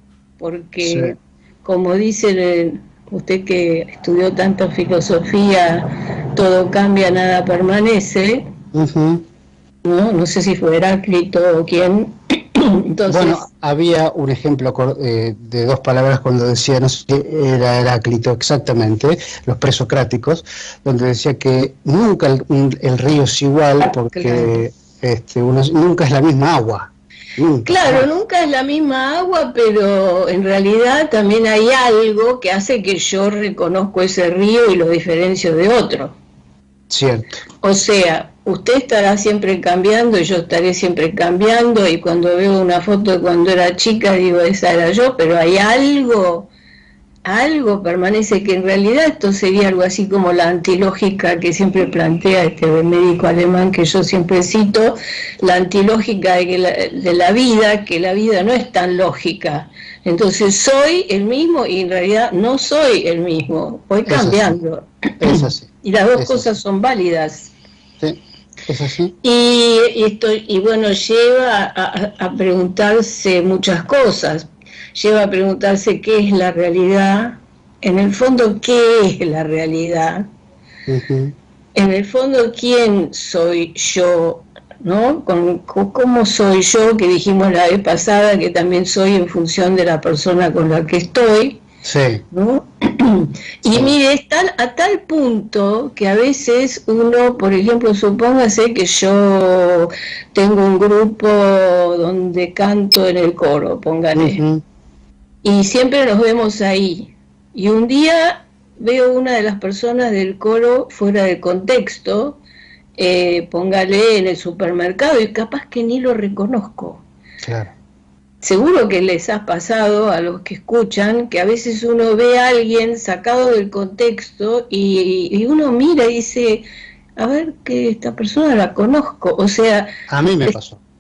porque como dice usted que estudió tanto filosofía, todo cambia, nada permanece. ¿No? No sé si fue Heráclito o quién. Bueno, había un ejemplo eh, de dos palabras cuando decía, no sé si era Heráclito exactamente, los presocráticos, donde decía que nunca el, río es igual porque este, nunca es la misma agua. Claro, nunca es la misma agua, pero en realidad también hay algo que hace que yo reconozco ese río y lo diferencio de otro. Cierto. O sea, usted estará siempre cambiando y yo estaré siempre cambiando y cuando veo una foto de cuando era chica digo esa era yo, pero hay algo, algo permanece que en realidad esto sería algo así como la antilógica que siempre plantea este médico alemán que yo siempre cito, la antilógica de, la, de la vida, que la vida no es tan lógica. Entonces soy el mismo y en realidad no soy el mismo, voy cambiando. Y las dos cosas son válidas. Sí. ¿Es así? Y, esto, y bueno, lleva a, preguntarse muchas cosas. Lleva a preguntarse qué es la realidad. En el fondo, ¿qué es la realidad? En el fondo, ¿quién soy yo? ¿No? ¿Cómo soy yo? Que dijimos la vez pasada que también soy en función de la persona con la que estoy. Sí. ¿no? Y mire, están a tal punto que a veces uno, por ejemplo, supóngase que yo tengo un grupo donde canto en el coro, póngale, y siempre nos vemos ahí. Y un día veo una de las personas del coro fuera de contexto, eh, póngale en el supermercado y capaz que ni lo reconozco. Claro. Seguro que les ha pasado a los que escuchan que a veces uno ve a alguien sacado del contexto y, uno mira y dice, a ver que esta persona la conozco. O sea... A mí me pasó.